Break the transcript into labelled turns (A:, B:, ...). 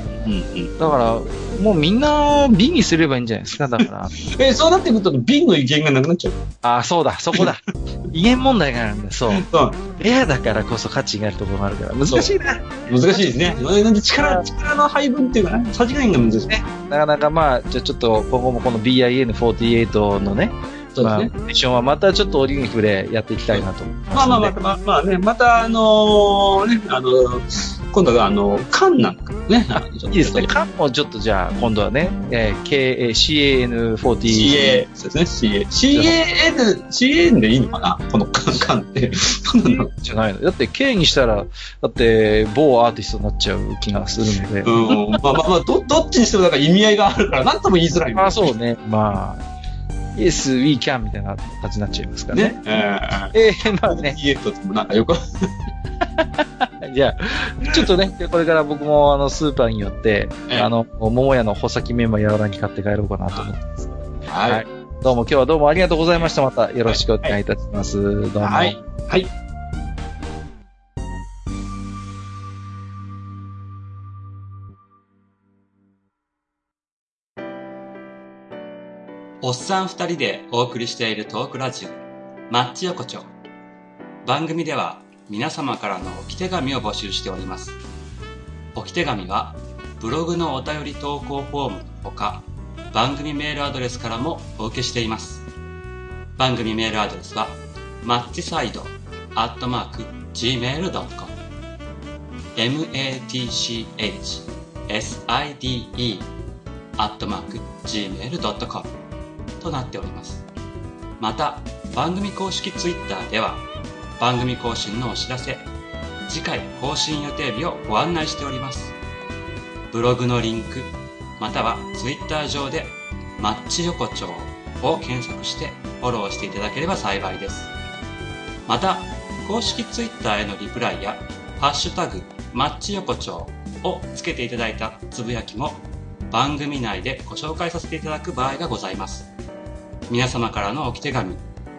A: うんうん。
B: だから、もうみんな瓶にすればいいんじゃないですか、だ から。
A: え、そうなってくると瓶の威厳がなくなっちゃう。
B: あ、そうだ、そこだ。威厳問題があるんだ、そう。
A: うん。
B: レアだからこそ価値があるところもあるから、難しいな。
A: 難しいですね。なんで力、力の配分っていうかね、さじ加減が難しい。
B: なかなかまあ、じゃあちょっと今後もこの BIN48 のね、
A: そうですね。
B: まあ、ミッションはまたちょっと折に触れやっていきたいなと思い
A: まあまあま
B: ま
A: あ、
B: すので。
A: まあまあね、またあのーね、あのー今度はあのー、缶なんかもね、あのちょっと
B: いいですね。缶もちょっとじゃあ今度はね、えー K- えー CAN48。
A: CA、そうですね、CA。CAN、CAN でいいのかなこの缶、缶って。そうなんだろ
B: じゃないの。だって K にしたら、だって某アーティストになっちゃう気がするので。
A: う。うん。まあまあまあ、ど、どっちにしてもなんか意味合いがあるから、なんとも言いづらい。
B: まあそうね。まあ、Yes, we can みたいな感じになっちゃいますからね。
A: ね。え
B: えー、 まあ
A: え
B: ね、
A: CA ともなんかよく、
B: じゃあ、ちょっとね、これから僕もあのスーパーによって、
A: ええ
B: あの、桃屋の穂先メンマ柔らかに買って帰ろうかなと思ってます。
A: は
B: はいい。どうも今日はどうもありがとうございました。またよろしくお願いいたします。どうも。
A: はい。はい。
C: おっさん二人でお送りしているトークラジオ、マッチ横丁。番組では皆様からの置き手紙を募集しております。置き手紙は、ブログのお便り投稿フォームのほか、番組メールアドレスからもお受けしています。番組メールアドレスは、マッチサイド、アットマーク、gmail.com。m-a-t-c-h-s-i-d-e、アットマーク、gmail.com。となっておりますまた番組公式 Twitter では番組更新のお知らせ次回更新予定日をご案内しておりますブログのリンクまたは Twitter 上で「マッチ横丁」を検索してフォローしていただければ幸いですまた公式 Twitter へのリプライや「ハッシュタグマッチ横丁」をつけていただいたつぶやきも番組内でご紹介させていただく場合がございます皆様からのお手紙